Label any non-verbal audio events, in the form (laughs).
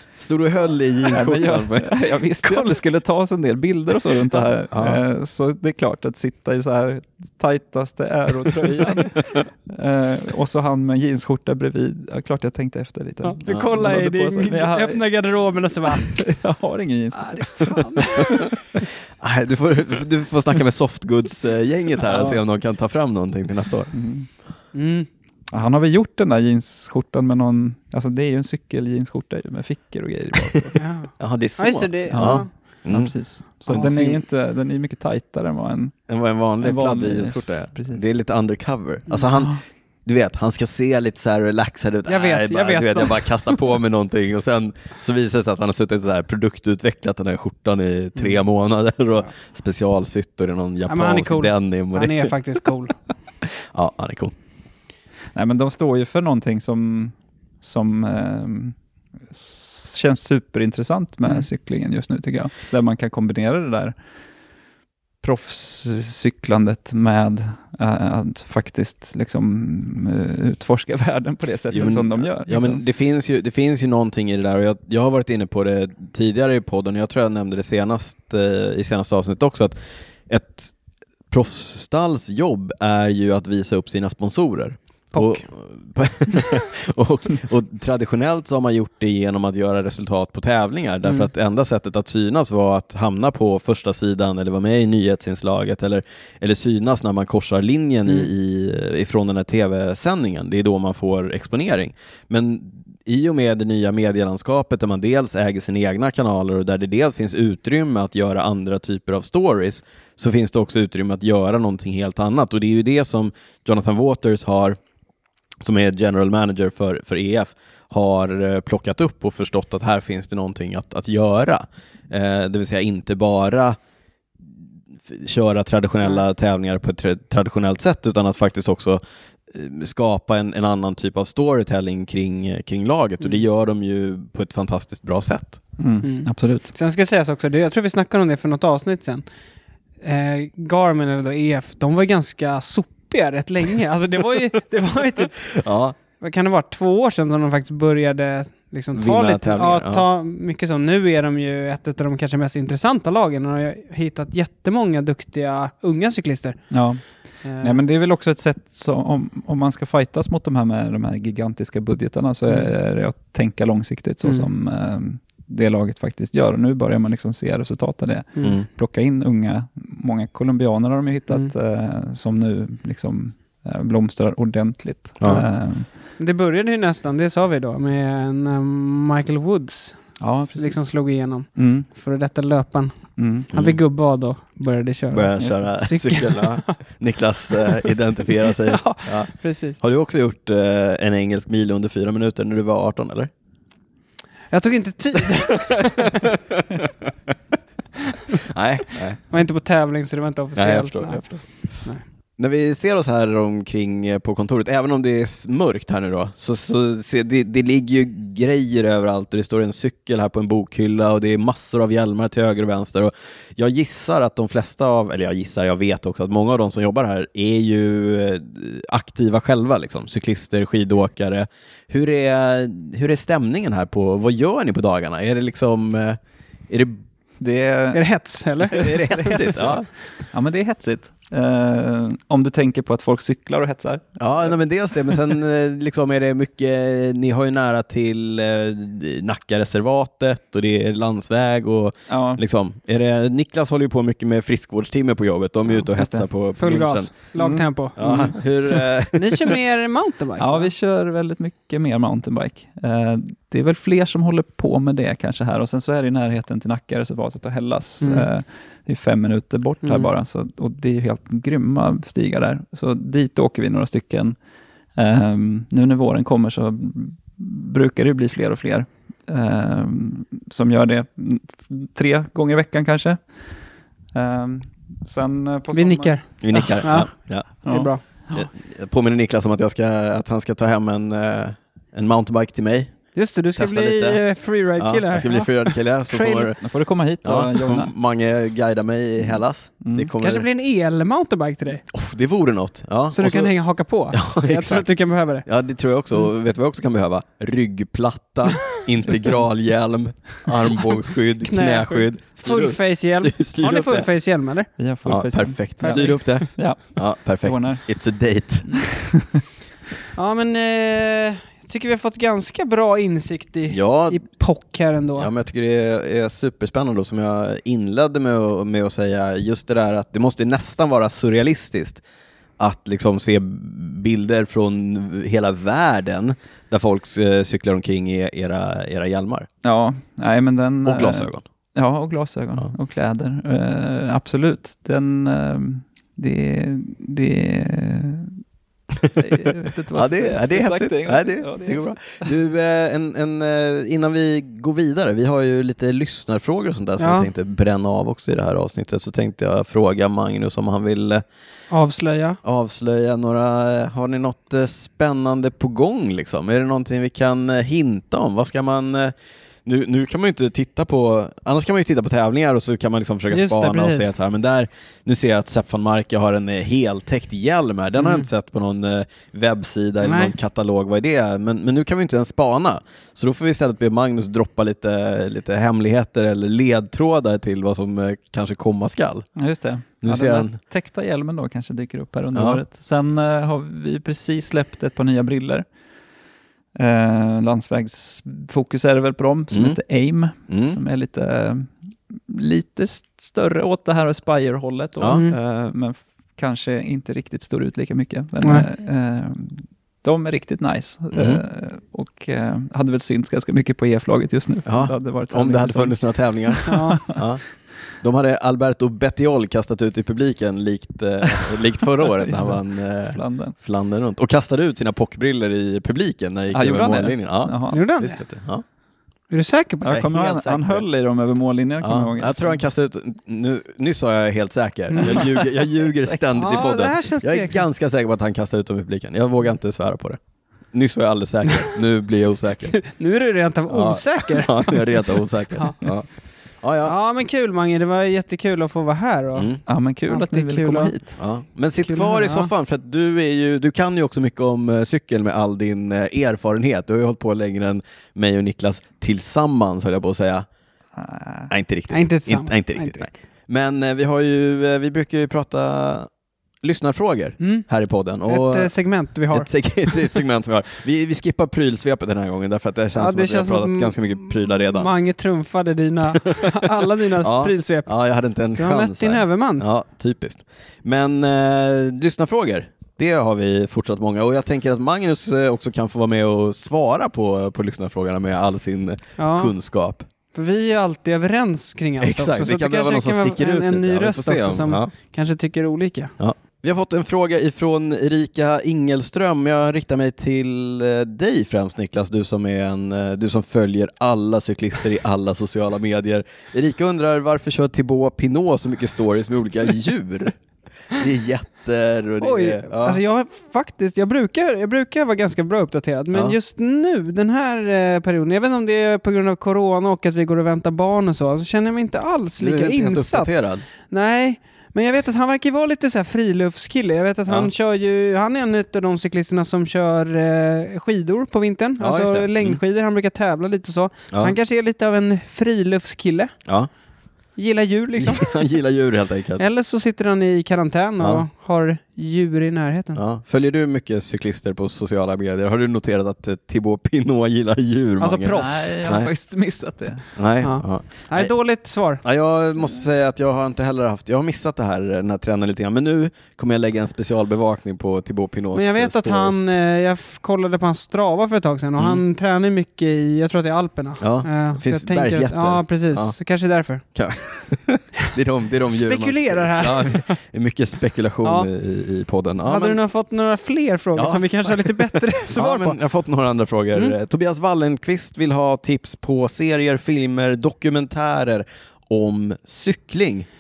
Stod du och höll i Nej, men jag, jeansskjortan? (laughs) jag visste ju att det skulle tas en del bilder och så runt det här. Ja. Eh, Så det är klart att sitta i så här tajtaste aerotröjan eh, och så han med en jeansskjorta bredvid. Ja, klart jag tänkte efter lite. ja, du Ja, kollar man i hade på din, sig- men jag har- öppna garderoben och så bara, (laughs) Jag har ingen jeansskjorta. "Ah, det är fan. Nej, du, får, du får snacka med softgoods-gänget här och se om de kan ta fram någonting till nästa år. Mm. Mm. Ja, Han har väl gjort den där jeansskjortan med någon, alltså det är ju en cykeljeansskjorta med fickor och grejer. i bak. Ja. Jaha, det är Ja, just det, det, ja. Ja. Ja, Mm. precis. Så Ja, den är syn- ju inte, den är mycket tajtare än vad en... Det var en vanlig, En vanlig- fladdrig jeansskjorta. ja. precis. Det är lite undercover. Mm. Alltså han, du vet, han ska se lite så här relaxad ut. Jag vet, Nej, bara, jag vet Du vet, dem. jag bara kastar på mig någonting och sen så visar det sig att han har suttit och så här produktutvecklat den här skjortan i tre månader och specialsytt och det är någon Mm. men han är japansk cool. denim. Och Han det, är faktiskt cool. ja, han är cool. Nej men de står ju för någonting som, som ehm, s- känns superintressant med Mm. cyklingen just nu tycker jag. Där man kan kombinera det där proffscyklandet med eh, att faktiskt liksom, eh, utforska (laughs) världen på det sättet Jo, men- som de gör. liksom. Ja, men det finns, ju, det finns ju någonting i det där och jag, jag har varit inne på det tidigare i podden och jag tror jag nämnde det senast eh, i senaste avsnittet också att ett proffsstalls jobb är ju att visa upp sina sponsorer. Och, Pock. och, (laughs) och, traditionellt så har man gjort det genom att göra resultat på tävlingar därför Mm. att enda sättet att synas var att hamna på första sidan eller vara med i nyhetsinslaget eller, eller synas när man korsar linjen i, Mm. i, ifrån den här tv-sändningen. Det är då man får exponering. Men i och med det nya medielandskapet där man dels äger sina egna kanaler och där det dels finns utrymme att göra andra typer av stories så finns det också utrymme att göra någonting helt annat och det är ju det som Jonathan Waters har som är general manager för, för EF har eh, plockat upp och förstått att här finns det någonting att, att göra. Eh, det vill säga inte bara f- köra traditionella tävlingar på ett tra- traditionellt sätt utan att faktiskt också eh, skapa en, en annan typ av storytelling kring, eh, kring laget och det Mm. gör de ju på ett fantastiskt bra sätt. Mm, Mm. Absolut. Sen ska sägas också, det- jag tror vi snackade om det för något avsnitt sen. Eh, Garmin eller då EF, de var ju ganska sopiga rätt länge. Alltså det var ju, det var ju typ, Ja, vad kan det vara, två år sedan som de faktiskt började liksom ta Vinna lite, tävlingar, ja, ja. ta mycket som. Nu är de ju ett av de kanske mest intressanta lagen och de har ju hittat jättemånga duktiga unga cyklister. Ja. Eh, Nej, men det är väl också ett sätt som, om, om man ska fightas mot de här, med de här gigantiska budgetarna så är det att tänka långsiktigt så Mm. som eh, det laget faktiskt gör. Och nu börjar man liksom se resultat av det. Mm. Mm. Plocka in unga, många colombianer har de ju hittat Mm. eh, som nu liksom eh, blomstrar ordentligt. Ja. Eh, Det började ju nästan, det sa vi då, med en, eh, Michael Woods ja precis. liksom slog igenom. Mm, Före detta löparen. mm. Han fick gubbad och började köra. Börja just köra det. Cykel. cykel. ja. Niklas eh, identifierar sig. (laughs) Ja. Ja. Precis. Har du också gjort eh, en engelsk mil under fyra minuter när du var 18 eller? Jag tog inte tid. (laughs) Nej. Nej. Jag var inte på tävling så det var inte officiellt. jag förstår, jag förstår. När vi ser oss här omkring eh, på kontoret, även om det är s- mörkt här nu då, så, så se, det, det ligger ju grejer överallt och det står en cykel här på en bokhylla och det är massor av hjälmar till höger och vänster. Och jag gissar att de flesta av, eller jag gissar, jag vet också att många av de som jobbar här är ju eh, aktiva själva, liksom. cyklister, skidåkare. Hur är, hur är stämningen här? på, Vad gör ni på dagarna? Är det liksom, eh, är det, Det Är det hets eller? är det hetsigt? Ja, ja, men det är hetsigt. Eh, om du tänker på att folk cyklar och hetsar. Ja, nej, men dels det, men sen eh, liksom är det mycket, eh, ni har ju nära till eh, Nackareservatet och det är landsväg och Ja. liksom, är det, Niklas håller ju på mycket med friskvårdstimme på jobbet, de är ju ute och just det. hetsar på, på Full lunchen. gas, Mm. lagtempo. Ja, hur, eh, Ni kör mer mountainbike? Ja, va? vi kör väldigt mycket mer mountainbike. Eh, det är väl fler som håller på med det kanske här och sen så är det i närheten till Nackareservatet och Hällas. Mm. Eh, det är fem minuter bort här Mm. bara så, och det är ju helt grymma stigar där. Så dit åker vi några stycken. Ehm, nu när våren kommer så brukar det bli fler och fler ehm, som gör det mm, tre gånger i veckan kanske. Ehm, sen eh, på vi sommar- nickar. (laughs) vi nickar. Ja. Ja. Ja. Det är bra. Jag påminner Niklas om att, jag ska, att han ska ta hem en, eh, en mountainbike till mig. Just det, du ska Testa bli lite. eh, freeride-kille Ja, här. jag ska bli Ja. freeride-kille så Trail- får, Då får du komma hit och ja, joina. får Mange guida mig i Hellas. Mm. Det, kommer, kanske blir en el-mountainbike till dig. oh, det vore något. Ja, Så och du (laughs) kan hänga haka på. Ja, jag tror att exakt. du kan behöva det. Ja, det tror jag också. Och Vet du vad jag också kan behöva? Ryggplatta, integralhjälm, armbågsskydd, Knäskydd. knäskydd. Styr upp- Fullface-hjälm. styr- styr Har ni upp det. fullface-hjälm eller? Vi har full Ja, face. perfekt. Ja. Styr upp det. Ja. Ja, Vi perfekt. ordnar. It's a date. Ja men eh, jag tycker vi har fått ganska bra insikt i, Ja, i POC här ändå. Ja, men jag tycker det är, är superspännande då, som jag inledde med, att- med att säga, just det där att det måste nästan vara surrealistiskt att liksom se bilder från hela världen där folk eh, cyklar omkring i era, era hjälmar Ja, nej men den... och eh, glasögon. Ja, och glasögon Ja. och kläder. Eh, absolut. Den... eh, det... det eh, jag vet inte vad Ja jag ska det, säga. ja, det är Exakt häftigt. det. Ja, det, Ja, det går bra. Du, eh, en, en, eh, innan vi går vidare, vi har ju lite lyssnarfrågor och sånt där som Ja. jag tänkte bränna av också i det här avsnittet, så tänkte jag fråga Magnus om han vill eh, Avslöja. avslöja några, har ni något eh, spännande på gång liksom? Är det någonting vi kan eh, hinta om? Vad ska man, eh, nu, nu kan man ju inte titta på, annars kan man ju titta på tävlingar och så kan man liksom försöka Just det, spana och precis. säga så här, men där, nu ser jag att Sepp van Marke har en eh, heltäckt hjälm här, den har jag Mm. inte sett på någon eh, webbsida eller Nej. någon katalog, vad är det? Men, men nu kan vi inte ens spana, så då får vi istället be Magnus droppa lite, lite hemligheter eller ledtrådar till vad som eh, kanske komma skall. Ja, just det. Nu ja, ser den jag där täckta hjälmen då kanske dyker upp här under Ja. året. Sen eh, har vi precis släppt ett par nya briller. Eh, landsvägsfokus är det väl på dem, som Mm. heter AIM, Mm. som är lite, lite st- större åt det här Aspire-hållet. Då, Ja. Mm. eh, men f- kanske inte riktigt står ut lika mycket. Men, Nej. eh, eh, de är riktigt nice Mm. eh, och eh, hade väl synts ganska mycket på EF-laget just nu. Ja, hade varit Om det hade tävlingssäsong. funnits några tävlingar. (laughs) Ja. Ja. De hade Alberto Bettiol kastat ut i publiken likt, eh, likt förra året när Just han det. vann eh, Flandern. Flandern runt. Och kastade ut sina pockbriller i publiken när han gick Ja, gjorde över han det? mållinjen. Ja. Jaha. Gjorde han det? Visst vet du. Ja. Är du säker på det? Ja, Jag är jag kommer helt han, säker han på det. höll i dem över mållinjen, jag kommer Ja, ihåg. jag tror han kastade ut, nu, nyss sa jag helt säker, jag ljuger, jag ljuger ständigt i Ja, det podden. här känns Jag är tveksamt. ganska säker på att han kastade ut dem i publiken, jag vågar inte svära på det. Nyss var jag alldeles säker, nu blir jag osäker. Nu är du rent av Ja. osäker. Ja, jag är rent av osäker. Ja. Ja. (laughs) Ja, ja. Ja men kul Mange, det var jättekul att få vara här. Och... Mm. Ja, men kul Alltid att ni ville kul komma att- hit. Ja. Men sitt Kul att kvar höra, i ja. soffan för att du, är ju, du kan ju också mycket om eh, cykel med all din eh, erfarenhet. Du har ju hållit på längre än mig och Niklas tillsammans höll jag på att säga. Äh, Nej, inte riktigt. Nej, inte tillsammans. inte, inte riktigt. Inte Nej. Men eh, vi, har ju, eh, vi brukar ju prata lyssnarfrågor Mm. här i podden. Och Ett eh, segment vi har. ett, seg- (laughs) ett, ett segment som vi har. Vi, vi skippar prylsvepet den här gången därför att det känns Ja, som det att vi har känns som pratat att- ganska mycket prylar redan. Mange trumfade dina, (laughs) alla dina (laughs) Ja. prylsvep. Ja, jag hade inte en Du har chans. mött din här. överman. Ja, typiskt. Men eh, lyssna frågor. Det har vi fortsatt många och jag tänker att Magnus eh, också kan få vara med och svara på, på lyssnarfrågorna med all sin Ja. kunskap. För Vi är alltid överens kring allt Exakt, också. vi kan behöva någon som sticker en, ut En lite. Ja, ny vi får röst se också om- som ja. kanske tycker olika. Vi har fått en fråga ifrån Erika Ingelström. Jag riktar mig till eh, dig främst Niklas, du som, är en, eh, du som följer alla cyklister i alla sociala medier. Erika undrar varför kör Thibaut Pinot så mycket stories med olika djur? Det är jätter och det Oj, är... alltså jag har faktiskt, jag brukar, jag brukar vara ganska bra uppdaterad, men Ja. just nu, den här eh, perioden, jag vet inte om det är på grund av corona och att vi går och väntar barn och så, så känner jag mig inte alls Du är lika inte helt insatt. uppdaterad. Nej, men jag vet att han verkar ju vara lite så här friluftskille. Jag vet att Ja. han kör ju, han är en av de cyklisterna som kör eh, skidor på vintern, Ja, just det. alltså Mm. längdskidor, han brukar tävla lite så. Ja. Så han kanske är lite av en friluftskille, Ja. gillar djur liksom. (laughs) Han gillar djur helt enkelt. Eller så sitter han i karantän och Ja. har djur i närheten. Ja. Följer du mycket cyklister på sociala medier? Har du noterat att eh, Thibaut Pinot gillar djur? Alltså Mange? proffs. Nej, jag har Nej. faktiskt missat det. Nej. Ja. Ja. Nej, Nej. dåligt svar. Ja, jag måste säga att jag har inte heller haft, jag har missat det här, den här trenden lite grann, men nu kommer jag lägga en specialbevakning på Thibaut Pinots Men jag vet eh, att stories. han, eh, jag f- kollade på hans strava för ett tag sedan och Mm. han tränar mycket i, jag tror att det är Alperna. Ja, Eh, det så finns jag tänker att- bergsjätter. Ja, precis. Ja. Så kanske därför. Det är de, det är de djur man- Spekulerar här. Ja, det är mycket spekulation Ja. i, i podden. Ja, hade men- du nog fått några fler frågor Ja. som vi kanske har lite bättre svar (laughs) ja, men på? Jag har fått några andra frågor. Mm. Eh, Tobias Wallenqvist vill ha tips på serier, filmer, dokumentärer om cykling.